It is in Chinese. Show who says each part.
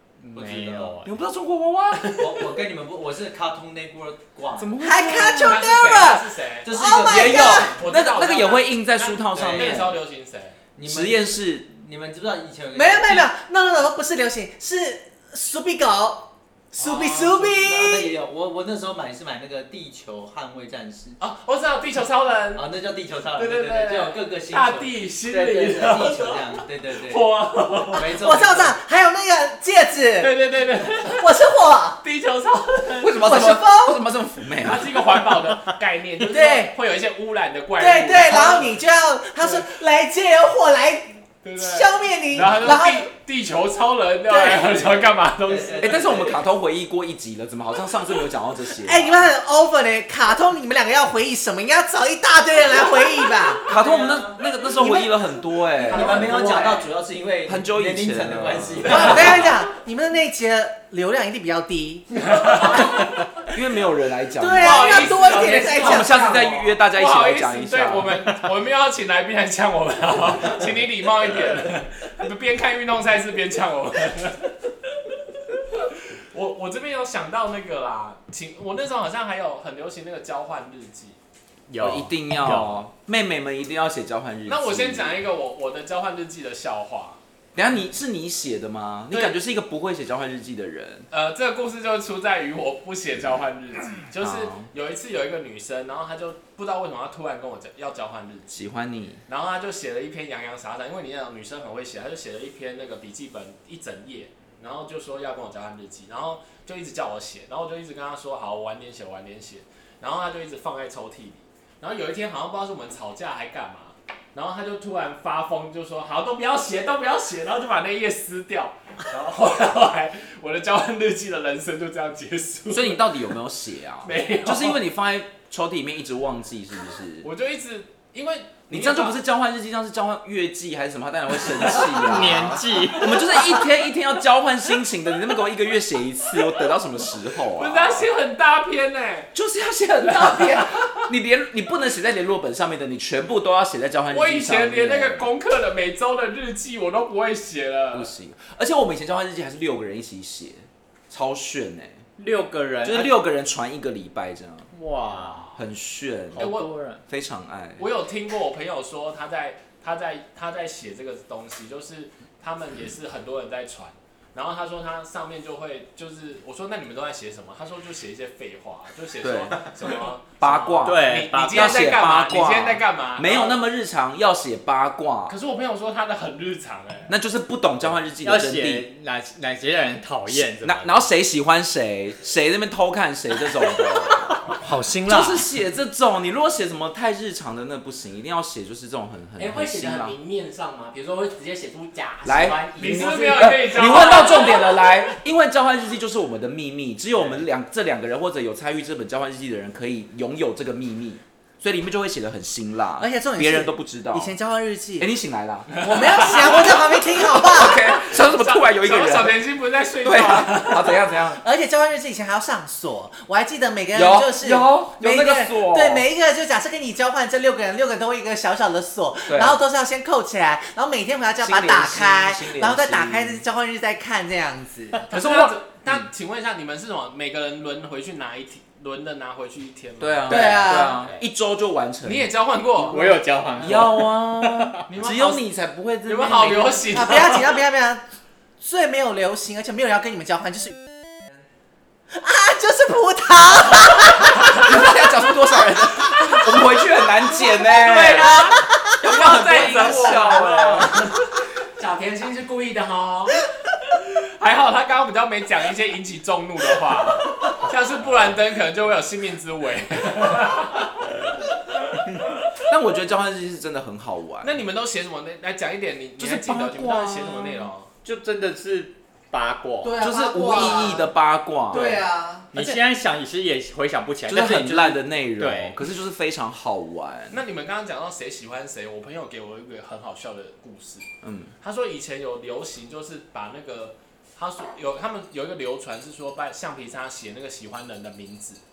Speaker 1: 不知道
Speaker 2: 没有
Speaker 3: 啊
Speaker 4: 你，们不知道中国娃娃？
Speaker 1: 我我跟你们不，我是 Cartoon Network 挂，
Speaker 4: 怎么会这样？
Speaker 3: 还 c a r
Speaker 5: 他
Speaker 3: t
Speaker 5: 是谁？
Speaker 3: Network
Speaker 5: 他。是谁？啊
Speaker 1: 就是
Speaker 3: Oh
Speaker 1: 一
Speaker 3: my
Speaker 1: 个
Speaker 4: 也有
Speaker 3: god，
Speaker 5: 我知
Speaker 4: 那
Speaker 5: 道
Speaker 4: 个那个也会印在书套上
Speaker 5: 那个时
Speaker 4: 面。
Speaker 5: 候流行谁？
Speaker 1: 你
Speaker 4: 实
Speaker 1: 们
Speaker 4: 验室
Speaker 1: 你们知不知道以前有个
Speaker 3: 没有没有没有，那那那不是流行，是苏比狗，苏比苏
Speaker 1: 那
Speaker 3: 比。
Speaker 1: 也有，我我那时候买是买那个地球捍卫战 士，
Speaker 5: 啊，我知道地球超
Speaker 4: 哦
Speaker 5: 人、
Speaker 1: 啊，那叫地球超人，
Speaker 5: 对对
Speaker 1: 对
Speaker 5: 对
Speaker 1: 就有各个星球，
Speaker 5: 大地心
Speaker 1: 对对对，
Speaker 5: 灵，
Speaker 1: 地球这样，对对对，
Speaker 5: 火，
Speaker 1: 没错，
Speaker 3: 我知道，
Speaker 1: 没
Speaker 3: 我知道
Speaker 1: 错，
Speaker 3: 还有那个戒指，
Speaker 5: 对对对对，
Speaker 3: 我是 火，
Speaker 5: 地球超
Speaker 4: 为什么
Speaker 3: 我
Speaker 4: 要这
Speaker 3: 是
Speaker 4: 么
Speaker 3: 风
Speaker 4: 为什么要这么妩媚 啊
Speaker 5: 它？是一个环保的概念，就是
Speaker 3: 对
Speaker 5: 会有一些污染的怪物。
Speaker 3: 对对，然后你就要，他说来借由火来
Speaker 5: 对不对？
Speaker 3: 消灭你，
Speaker 5: 然后
Speaker 3: 然
Speaker 5: 他
Speaker 3: 后
Speaker 5: 说地地球超人，对吧？你要干嘛东西？
Speaker 4: 哎、但是我们卡通回忆过一集了，怎么好像上次没有讲到这些？
Speaker 3: 哎、你们很 over 呢、卡通你们两个要回忆什么？应该要找一大堆人来回忆吧。
Speaker 4: 卡通我们那那个那时候回忆了很多哎、
Speaker 1: 你们没有讲到，主要是因为
Speaker 4: 很久以前
Speaker 1: 年龄层的关系。
Speaker 3: 我跟你讲，你们的那一节流量一定比较低。
Speaker 4: 因为没有人来讲。
Speaker 3: 对啊，
Speaker 5: 不好意
Speaker 3: 要
Speaker 5: 思
Speaker 3: 多一点人来
Speaker 4: 那我们
Speaker 3: 讲。
Speaker 4: 下次再约大家一
Speaker 5: 不
Speaker 4: 起
Speaker 5: 好
Speaker 4: 来
Speaker 5: 意
Speaker 4: 讲一
Speaker 5: 思，
Speaker 4: 下。
Speaker 5: 对我们， 我们要请来宾来呛我们哦，请你礼貌一点， 你们边看运动赛事边呛我们。 我我这边有想到那个啦，请我那时候好像还有很流行那个交换日记。
Speaker 4: 我
Speaker 2: 有
Speaker 4: 一定要，妹妹们一定要写交换日记。
Speaker 5: 那我先，讲一个我我的交换日记的笑话。
Speaker 4: 等一下你是你写的吗？你
Speaker 5: 对
Speaker 4: 感觉是一个不会写交换日记的人。
Speaker 5: 呃，这个故事就出在于我不写交换日记，就是
Speaker 4: 好
Speaker 5: 有一次有一个女生，然后她就不知道为什么她突然跟我讲要交换日记，
Speaker 4: 喜 欢你，
Speaker 5: 然后她就写了一篇洋洋洒洒，因为你那种女生很会写，她就写了一篇那个笔记本一整页，然后就说要跟我交换日记，然后就一直叫我写，然后我就一直跟她说好，我晚点写，我晚点写，然后她就一直放在抽屉里，然后有一天好像不知道是我们吵架还干嘛。然后她就突然发疯，就说：“好，都不要写，都不要写。”然后就把那页撕掉。然后后来后来我的交换日记的人生就这样结束。
Speaker 4: 所以你到底有没有写啊？
Speaker 5: 没有，
Speaker 4: 就是因为你放在抽屉里面一直忘记，是不是？
Speaker 5: 我就一直因为
Speaker 4: 你这样就 不是交换日记，这样是交换月季还是什么？他当然会生气 啊。
Speaker 2: 年纪，
Speaker 4: 我们就是一天一天要交换心情的，你那么给我一个月写一次，我等到什么时候
Speaker 5: 不
Speaker 4: 啊
Speaker 5: 是？要写很大篇呢、
Speaker 4: 就是要写很大篇， 你连你不能写在联络本上面的，你全部都要写在交换日
Speaker 5: 我
Speaker 4: 记
Speaker 5: 以
Speaker 4: 上面。
Speaker 5: 前连那个功课的每周的日记我都不会写了
Speaker 4: 不。行，而且我们以前交换日记还是六个人一起写，超炫哎、
Speaker 2: 六个人，
Speaker 4: 就是六个人传一个礼拜这样，
Speaker 2: 哇，
Speaker 4: 很炫，
Speaker 2: 好多人，
Speaker 4: 非常爱。
Speaker 5: 哎我有听过我朋友说他在他在他在写这个东西，就是他们也是很多人在传。然后他说他上面就会就是我说那你们都在写什么？他说就写一些废话，就写说
Speaker 4: 对
Speaker 5: 什么
Speaker 4: 八卦
Speaker 5: 你
Speaker 2: 对，
Speaker 5: 你
Speaker 2: 八
Speaker 5: 今天在干嘛？你今天在干嘛？
Speaker 4: 没有那
Speaker 5: 么。
Speaker 4: 么日常，要写八卦，
Speaker 5: 可是我朋友说他的很日常哎、
Speaker 4: 那就是不懂交换日记
Speaker 2: 要
Speaker 4: 的真谛。
Speaker 2: 写哪哪些人讨厌，
Speaker 4: 那然后谁喜欢谁，谁那边偷看谁这种的，
Speaker 2: 好辛
Speaker 4: 就是写这种。你如果写什么太日常的那不行，一定要写就是这种很很
Speaker 6: 哎，会
Speaker 4: 很
Speaker 6: 写
Speaker 4: 辛
Speaker 6: 的
Speaker 4: 辣
Speaker 6: 很。明面上吗？比如说会直接写出假喜
Speaker 4: 来
Speaker 6: 欢
Speaker 5: 你
Speaker 6: 赢
Speaker 5: 是
Speaker 6: 或
Speaker 5: 不
Speaker 6: 是
Speaker 5: 是没有
Speaker 4: 呃
Speaker 5: 可以交
Speaker 4: 你
Speaker 5: 换？
Speaker 4: 问到重点了，来，因为交换日记就是我们的秘密，只有我们两这两个人或者有参与这本交换日记的人可以拥有这个秘密，所以里面就会写的很辛辣，
Speaker 3: 而且重点是
Speaker 4: 别人都不知道。
Speaker 3: 以前交换日记，
Speaker 4: 哎、你醒来了
Speaker 3: 我没有写，我在旁边听，好不好？
Speaker 4: ，OK，想说怎么突然有一个
Speaker 5: 小小
Speaker 4: 人？
Speaker 5: 甜心不是在睡觉
Speaker 4: 对啊，好，怎样怎样？
Speaker 3: 而且交换日记以前还要上锁，我还记得每个人
Speaker 4: 有
Speaker 3: 就是
Speaker 4: 有有
Speaker 3: 每一
Speaker 4: 那个
Speaker 3: 人
Speaker 4: 锁
Speaker 3: 对每一个就假设跟你交换这六个人，六个人都会一个小小的锁，
Speaker 4: 对
Speaker 3: 然后都是要先扣起来，然后每天回到家把它打开
Speaker 4: 心联系心联，系
Speaker 3: 然后再打开交换日记再看这样 子。啊
Speaker 5: 可是
Speaker 4: 可是我
Speaker 5: 我，那请问一下，你们是什么？每个人轮回去拿一天，轮着拿回去一天吗？
Speaker 4: 对啊，
Speaker 3: 对啊
Speaker 4: 一周就完成。
Speaker 5: 你也交换过？
Speaker 2: 我有交换过，
Speaker 4: 要啊，
Speaker 5: 你们好
Speaker 4: 只有你才不会这
Speaker 5: 你
Speaker 4: 边
Speaker 5: 们好
Speaker 4: 每天
Speaker 5: 流行
Speaker 3: 啊，不 要紧张，不要不要，最没有流行，而且没有人要跟你们交换，就是啊， 就是葡萄，
Speaker 4: 你们要讲出多少人？啊 我们回去很难剪呢。
Speaker 5: 对
Speaker 4: 啊，
Speaker 5: 啊，
Speaker 4: 有没
Speaker 5: 不要再整我
Speaker 4: 了？
Speaker 6: 小甜心是故意的哦。
Speaker 5: 还好他刚刚比较没讲一些引起众怒的话， 像是布兰登可能就会有性命之危。
Speaker 4: 但我觉得交换日记是真的很好玩。
Speaker 5: 那你们都写什么内？来讲一点，你你还记
Speaker 4: 就是八
Speaker 5: 得
Speaker 4: 卦啊
Speaker 5: 你们到底写什么内容？
Speaker 2: 就真的是八卦。
Speaker 3: 对啊，
Speaker 4: 就是
Speaker 3: 八
Speaker 4: 无
Speaker 3: 卦啊
Speaker 4: 意义的，八卦，
Speaker 3: 对，啊，
Speaker 2: 你现在想，其实也回想不起来，
Speaker 4: 就是
Speaker 2: 但是你
Speaker 4: 很烂的内容，
Speaker 2: 对
Speaker 4: 可是就是非常好玩。
Speaker 5: 那你们刚刚讲到谁喜欢谁，我朋友给我一个很好笑的故事。
Speaker 4: 嗯，
Speaker 5: 他说以前有流行，就是把那个他说有他们有一个流传是说，把橡皮擦写那个喜欢人的名字，